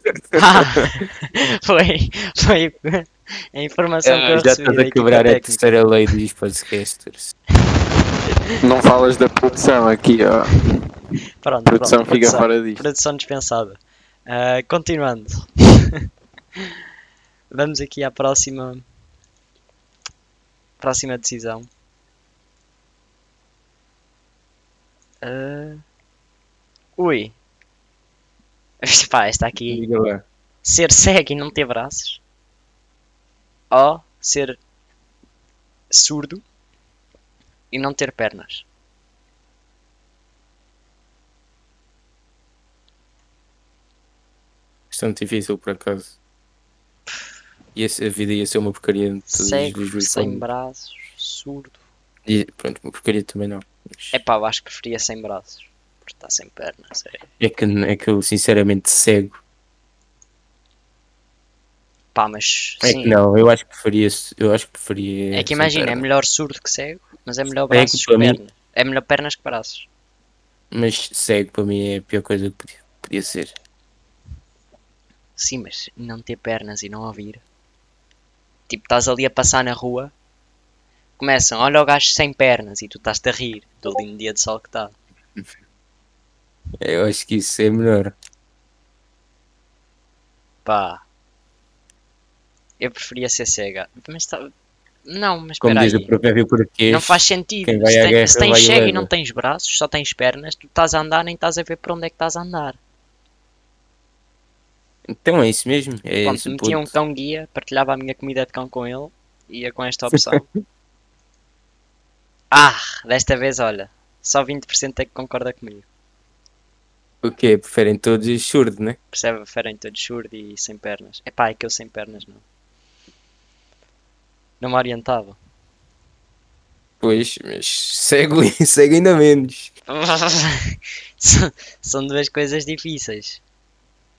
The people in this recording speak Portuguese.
Ah, foi, foi a informação que eu Ah, já recebi. estás da a equipa quebrar a técnica. terceira lei dos podcasters. Não falas da produção aqui, ó. Pronto, A produção pronto, fica produção. fora disto. Produção dispensada. Ah, continuando. Vamos aqui à próxima. Próxima decisão. Ah, Ui. Pá, esta aqui. Diga lá. Ser cego e não ter braços. Ou ser surdo e não ter pernas. Bastante difícil, por acaso. E essa- a vida ia ser uma porcaria de todos os Cego, dias. sem braços, surdo. E pronto, uma porcaria também não. Mas É pá, eu acho que preferia sem braços. Porque está sem pernas. É. É que, é que eu sinceramente cego. Pá, mas É sim. que não, eu acho que preferia. Eu acho que preferia. É que sem imagina, é perna. melhor surdo que cego, mas é melhor É que braços que, para mim- pernas. É melhor pernas que braços. é Mas cego para mim é a pior coisa que podia, podia ser. Sim, mas não ter pernas e não ouvir. Tipo, estás ali a passar na rua, começam, olha o gajo sem pernas e tu estás-te a rir do lindo dia de sol que está. Eu acho que isso é melhor. Pá. Eu preferia ser cega. Mas tá... Não, mas Como espera diz aí. o provérbio português. Não faz sentido. Quem vai se, à tem- guerra se tens vai à chega e guerra. não tens braços, só tens pernas, tu estás a andar nem estás a ver para onde é que estás a andar. Então é isso mesmo. É Pronto, esse o metia um ponto. cão guia, partilhava a minha comida de cão com ele, ia com esta opção. ah, desta vez olha, só 20% é que concorda comigo. O quê? Preferem todos os surdo, né? Percebe? Ferem todos surdo e sem pernas. Epá, é que eu sem pernas não. Não me orientava. Pois, mas cego, cego ainda menos. São- São duas coisas difíceis.